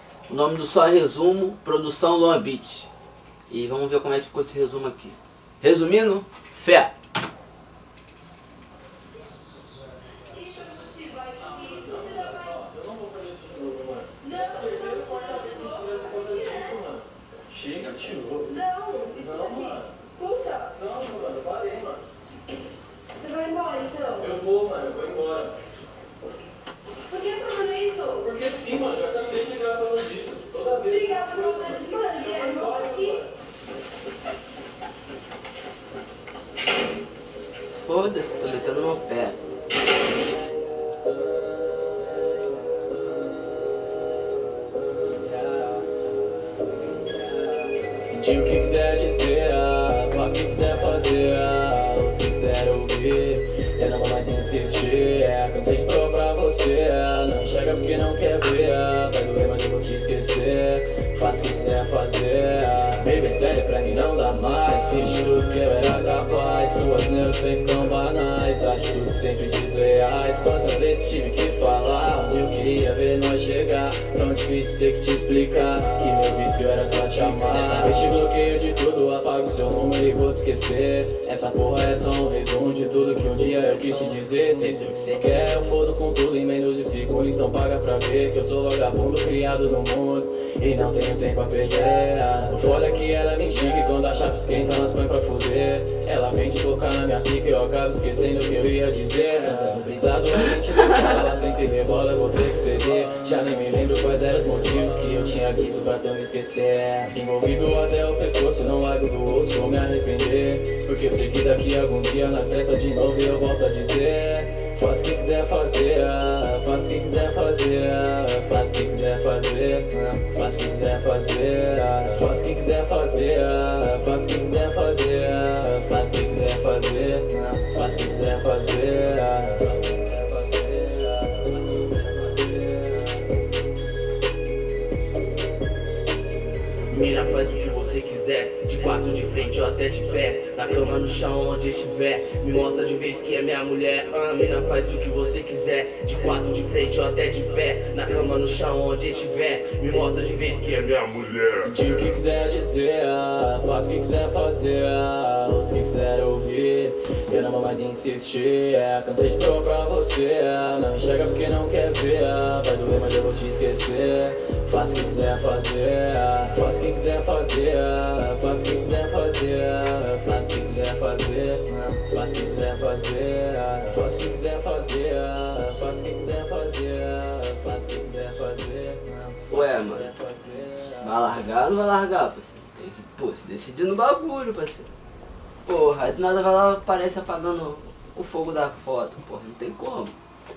O nome do som é Resumo, produção Luan Beat. E vamos ver como é que ficou esse resumo aqui. Resumindo, fé. Chega, tirou. Não, isso Não, daqui. mano. Escuta. Não, mano, eu parei, mano. Você vai embora então? Eu vou, mano, eu vou embora. Por que você tá fazendo isso? Porque sim, mano, já cansei de ligar falando disso. Toda vez. Obrigada por você dizer, mano, Eu vou Guilherme, embora, volta mano. Foda-se, tô metendo meu pé. Diga o que quiser dizer, faz o que quiser fazer, ou se quiser ouvir, eu não vou mais insistir, é, cansei de provar pra você, não enxerga porque não quer ver, te esquecer, faz o que quiser fazer, baby, sério pra mim não dá mais, fiz tudo que eu era capaz, suas neuras sempre tão banais, atitudes sempre desleais, quantas vezes tive que falar, queria ver nós chegar, tão difícil ter que te explicar, que meu vício era só te amar, Nessa vez te bloqueio de tudo, apago seu número e vou te esquecer, essa porra é só um resumo de tudo que um dia eu quis te dizer, sei se o que você quer, eu fodo com tudo em menos de um segundo, então paga pra ver que eu sou vagabundo criado no mundo, e não tenho tempo a perder, o foda é que ela me instiga e quando a chapa esquenta nós põe pra fuder, ela vem de boca na minha pica e eu acabo esquecendo o que eu ia dizer, dançando brisado, a gente não fala sem ter rebola, vou já nem me lembro quais eram os motivos que eu tinha dito pra não esquecer, envolvido até o pescoço, não largo do osso, vou me arrepender, porque eu sei que daqui algum dia nós treta de novo eu volto a dizer, Faz o que quiser fazer, faz o que quiser fazer, faz o que quiser fazer, faz o que quiser fazer, faz o que quiser fazer, faz o que quiser fazer, faz o que quiser fazer, faz o que quiser fazer, fazer. Mina, faz o que você quiser, de quatro de frente ou até de pé, na cama, no chão, onde estiver. Me mostra de vez que é minha mulher. Ah, mina, faz o que você quiser, de quatro de frente ou até de pé, na cama, no chão, onde estiver. Me mostra de vez que é minha mulher. Diga o que quiser dizer, faz o que quiser fazer, ah, ouça o que quiser ouvir. Eu não vou mais insistir, é, cansei de provar pra você, não enxerga porque não quer ver, eu vou te esquecer. Faz o que quiser fazer, faz o que quiser fazer, faz o que quiser fazer, faz o que quiser fazer, faz o que quiser fazer, faz o que quiser fazer, faz o que quiser fazer, faz o que quiser fazer. Ué, mano. Vai largar ou não vai largar, parceiro? Tem que, pô, se decidir no bagulho, parceiro. Porra, aí do nada vai lá aparece apagando o fogo da foto, porra, não tem como.